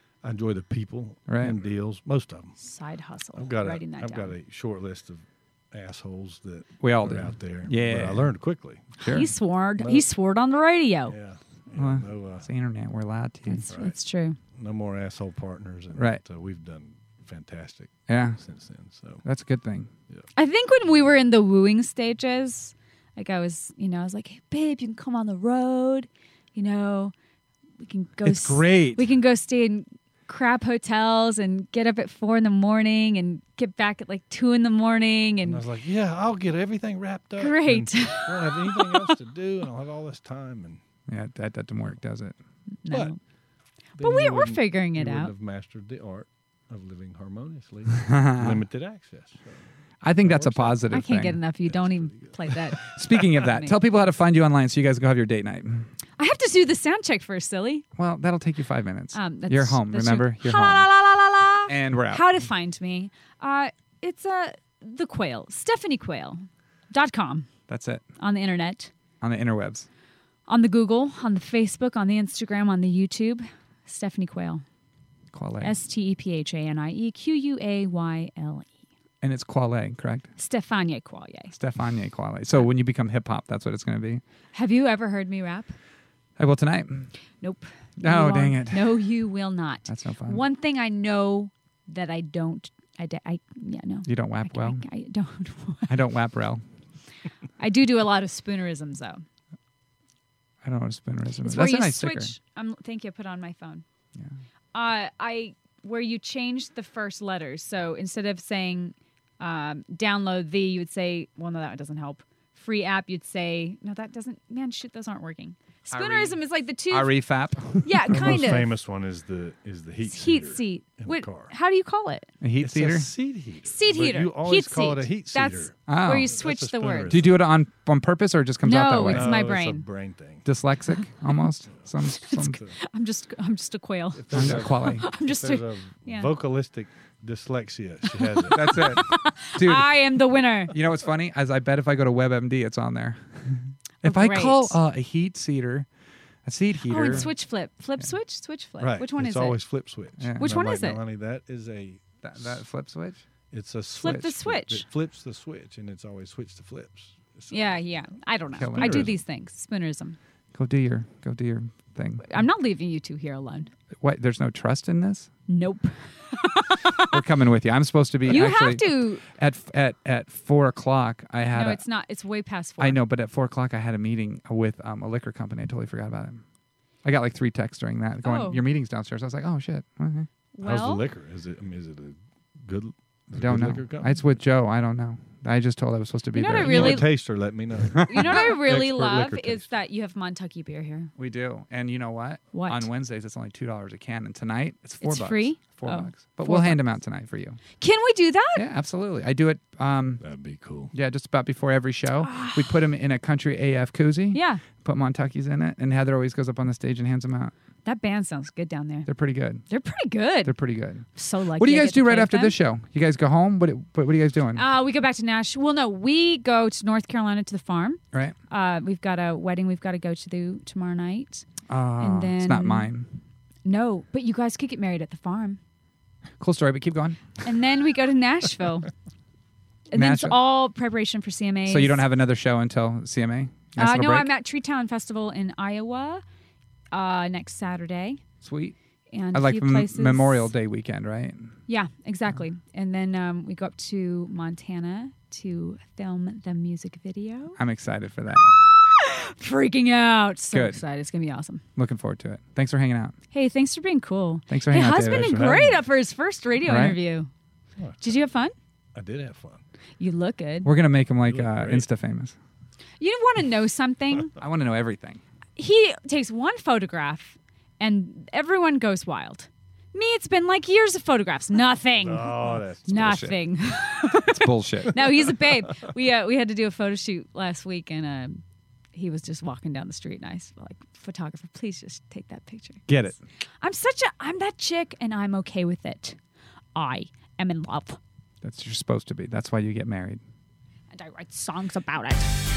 I enjoy the people Right. and deals. Most of them. Side hustle. I've got a, writing that I've down. got a short list of assholes that We all are do. out there. Yeah. but I learned quickly. sure. He swore. He swore on the radio. Yeah, Yeah, Well, no, uh, it's the internet. We're allowed to. That's that's true. no more asshole partners, and Right. So we've done fantastic Yeah, since then. So that's a good thing. I think when we were in the wooing stages, like I was, you know, I was like, "Hey, babe, you can come on the road. You know, we can go. It's great. We can go stay in crap hotels and get up at four in the morning and get back at like two in the morning and and I was like, yeah, I'll get everything wrapped up. Great. and I won't have anything else to do, and I'll have all this time. And Yeah, that, that doesn't work, does it? no. But but then we- you we're wouldn't- figuring you it wouldn't out. Have mastered the art of living harmoniously, with limited access. So, I think that's a works out. positive I can't thing. get enough. You don't even play that. Speaking of that, Me. tell people how to find you online so you guys can go have your date night. I have to do the sound check first, silly. Well, that'll take you five minutes. Um, that's, You're home, that's remember? True. You're Ha la home. la la la la. And we're out. How to find me? Uh, it's uh, the Quail, Stephanie Quail, dot com That's it on the internet, on the interwebs. on the Google, on the Facebook, on the Instagram, on the YouTube. Stephanie Quail, Quale. S T E P H A N I E Q U A Y L E, and it's Quale, correct? Stephanie Quailier. Stefania Quale. So when you become hip hop, that's what it's going to be. Have you ever heard me rap? I will tonight. Nope. Oh, You dang won't. it. No, you will not. That's no fun. One thing I know that I don't. I, d- I- yeah no. You don't I, wap well. I, I don't. I don't wap well. I do do a lot of spoonerisms though. I don't know what a spinnerism It's is. where That's a you nice switch. sticker. Um, thank you. I Put it on my phone. Uh, I where you change the first letters. So instead of saying um, download the, you would say, well, no, that doesn't help. Free app, you'd say, no, that doesn't. Man, shoot, those aren't working. Spoonerism is like the two. Ari Fap. Yeah, the kind most of. famous one is the is the heat It's heat seater seat. in the What- car. How do you call it? A heat It's theater. a seat heater. Seat But heater. You always heat call seat. it a heat seater. That's Oh. where you That's a switch the spoonerism. words. Do you do it on, on purpose or it just comes out that No, way? it's No, my It's Oh, a brain. brain thing. Dyslexic almost. Some, some I'm just, I'm just a quail. I'm not Quale. I'm just There's a, a yeah. vocalistic dyslexia. She has it. That's it. Dude, I am the winner. you know what's funny? As I bet if I go to WebMD, it's on there. if Oh, I great. call uh, a heat seater, a seat heater. Oh, and switch flip, flip switch, switch flip. right. Which one is it's always it? flip switch. Yeah. Which And I'm one is like, it? "No, honey, that is a. that, that flip switch? It's a Flip switch. the It, switch. flips the switch, and it's always switch to flips. So- Yeah, yeah. I don't know. Kill I do Spoonerism. these things. Spoonerism. Go do your go do your thing. I'm not leaving you two here alone. What? There's no trust in this. Nope. We're coming with you. I'm supposed to be. Ah. You actually, have to. At at at four o'clock, I had. No, a- it's not. It's way past four. I know, but at four o'clock, I had a meeting with um, a liquor company. I totally forgot about it. I got like three texts during that going, Oh. "Your meeting's downstairs." I was like, "Oh shit." Okay. Well, How's the liquor? Is it? I mean, is it a good? is it I a don't good liquor know. company? It's with Joe. I don't know. I just told I was supposed to be You know there. what I You want a really- taster? Let me know. you know what I really Expert love liquor is taste. that you have Montucky beer here. We do, and you know what? What? On Wednesdays, it's only two dollars a can, and tonight it's four It's bucks. free? Four Oh, bucks. But four we'll hand them out tonight for you. Can we do that? Yeah, absolutely. I do it. Um, That'd be cool. yeah, just about before every show, we put them in a country AF koozie. Ah. Yeah. put Montucky's in it, and Heather always goes up on the stage and hands them out. That band sounds good down there. They're pretty good. They're pretty good. They're pretty good. so lucky. what do you I guys get to do right play with after them. this show? You guys go home. What What, what are you guys doing? Uh, we go back to Nash. Well, no, we go to North Carolina to the farm. right. Uh, we've got a wedding we've got to go to the, tomorrow night. Uh, it's not then- mine. No, but you guys could get married at the farm. Cool story, but keep going. And then we go to Nashville. And then it's Nashville. all preparation for CMA. So you don't have another show until CMA. Nice Uh, little no, break. I'm at Tree Town Festival in Iowa uh, next Saturday, Sweet. and I like a few m- places. Memorial Day weekend, right? Yeah, exactly. And then um, we go up to Montana to film the music video. I'm excited for that. Freaking out! So Good. excited! It's gonna be awesome. Looking forward to it. Thanks for hanging out. Hey, thanks for being cool. Thanks for hey, hanging out, husband David. and Thanks for having great up for his first radio Right? interview. Did you have fun? I did have fun. You look good. We're gonna make him like You look uh, great. Insta famous. You want to know something? I want to know everything. he takes one photograph and everyone goes wild. Me, it's been like years of photographs. Nothing. Oh, that's Nothing. It's bullshit. no, he's a babe. We uh, we had to do a photo shoot last week and uh, he was just walking down the street and I was like, photographer, please just take that picture. Get it. I'm such a I'm that chick and I'm okay with it. I am in love. That's what you're supposed to be. That's why you get married. And I write songs about it.